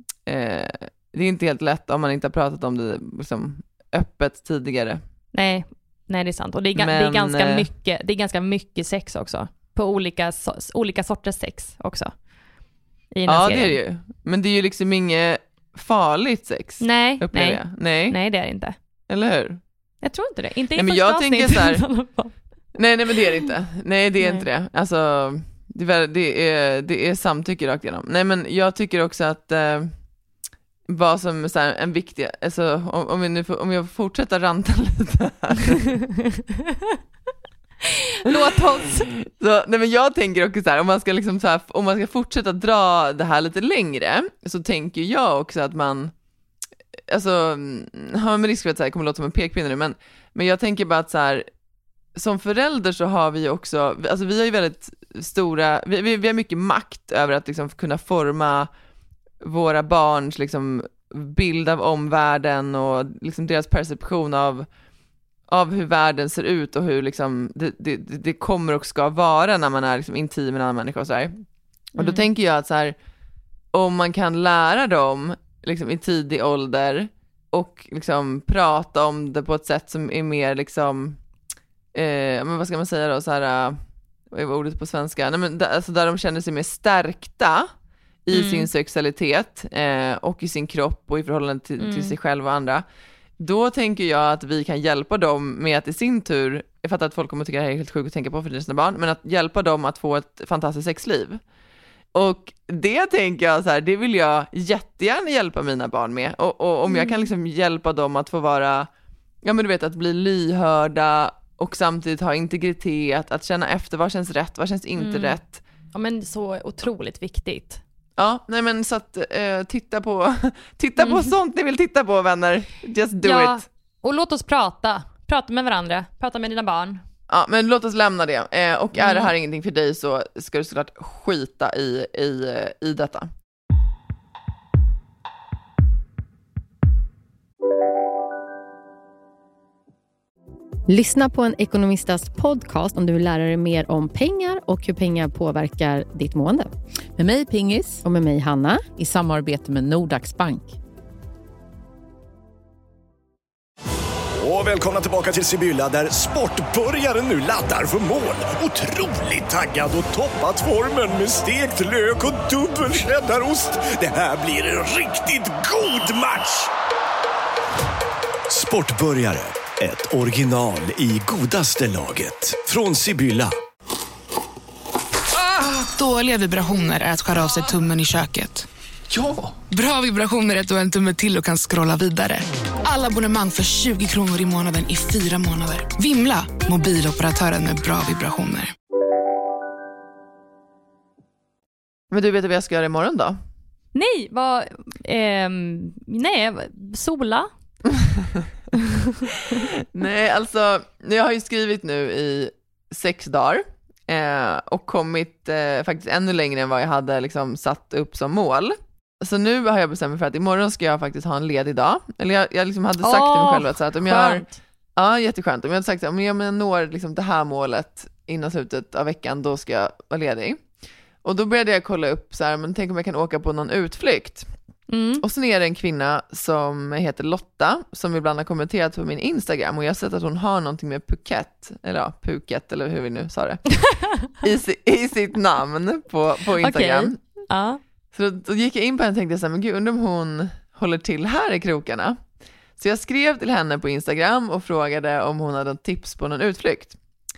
eh, det är inte helt lätt om man inte har pratat om det liksom, öppet tidigare. Nej, nej det är sant. Och det är, ga- det är, Men, ganska, eh, mycket, det är ganska mycket sex också. På olika, olika sorters sex också. I den Ja, det är serien. det ju. Men det är ju liksom inget farligt sex, Nej, nej, jag. Nej. nej det är det inte. eller hur? Jag tror inte det. Inte i Nej, men första avsnittet så här-. Nej, nej men det är det inte. Nej, det är Nej. inte det. Alltså, det är, det är, det är samtycke rakt igenom. Nej, men jag tycker också att eh, vad som är så här, en viktig, alltså om, om, vi nu får, om jag får fortsätta ranta lite här. Låt oss. Så, nej men jag tänker också så här, om man ska liksom så här, om man ska fortsätta dra det här lite längre, så tänker jag också att man, alltså, mm, har man risk för att det kommer kommer låta som en pekpinne nu, men, men jag tänker bara att så här, som förälder så har vi också, alltså vi har ju väldigt stora, vi, vi, vi har mycket makt över att liksom kunna forma våra barns liksom bild av omvärlden och liksom deras perception av av hur världen ser ut och hur liksom det, det, det kommer och ska vara när man är liksom intim med en annan människa och sådär. Och då Mm. tänker jag att så här, om man kan lära dem liksom i tidig ålder och liksom prata om det på ett sätt som är mer liksom, eh, men vad ska man säga då, så här, vad är ordet på svenska, Nej, men alltså där de känner sig mer stärkta i Mm. sin sexualitet eh, och i sin kropp och i förhållande till, Mm. till sig själv och andra, då tänker jag att vi kan hjälpa dem med att i sin tur, jag fattar att folk kommer tycka det här är helt sjukt att tänka på för sina barn, men att hjälpa dem att få ett fantastiskt sexliv. Och det tänker jag så här, det vill jag jättegärna hjälpa mina barn med. Och, och om jag kan liksom hjälpa dem att få vara, ja men du vet att bli lyhörda och samtidigt ha integritet, att känna efter vad känns rätt, vad känns inte Mm. rätt. Ja men så otroligt viktigt. Ja, nej men så att eh, titta på, titta på Mm. sånt ni vill titta på vänner, just do ja, it. och låt oss prata. Prata med varandra, prata med dina barn. Ja, men låt oss lämna det. Eh, och är Mm. det här ingenting för dig så ska du såklart skita i, i, eh, i detta. Lyssna på en ekonomistas podcast om du vill lära dig mer om pengar och hur pengar påverkar ditt mående. Med mig Pingis. Och med mig Hanna. I samarbete med Nordax Bank. Och välkomna tillbaka till Sibylla där sportbörjaren nu laddar för mål. Otroligt taggad och toppat formen med stekt lök och dubbel cheddarost. Det här blir en riktigt god match! Sportbörjare, ett original i godaste laget. Från Sibylla. Dåliga vibrationer är att skära av sig tummen i köket. Ja! Bra vibrationer är att du har en tumme till och kan scrolla vidare. Alla abonnemang för 20 kronor i månaden i fyra månader. Vimla! Mobiloperatören med bra vibrationer. Men du vet vad jag ska göra imorgon då? Nej, vad, ehm, nej, sola. Nej, alltså, jag har ju skrivit nu i sex dagar eh, och kommit eh, faktiskt ännu längre än vad jag hade liksom satt upp som mål. Så nu har jag bestämt mig för att imorgon ska jag faktiskt ha en ledig dag. Eller jag, jag liksom hade sagt till mig själv att, så att om jag har, ja jätteskönt, om jag hade sagt att om jag når liksom det här målet innan slutet av veckan, då ska jag vara ledig. och då började jag kolla upp så här, men tänk om jag kan åka på någon utflykt. Mm. Och sen är det en kvinna som heter Lotta som ibland har kommenterat på min Instagram och jag har sett att hon har någonting med Phuket, eller ja, Phuket eller hur vi nu sa det, i, i sitt namn på, på Instagram. Okej. Ja. Så då, då gick jag in på henne och tänkte så här, men gud undrar om hon håller till här i krokarna. Så jag skrev till henne på Instagram och frågade om hon hade något tips på någon utflykt.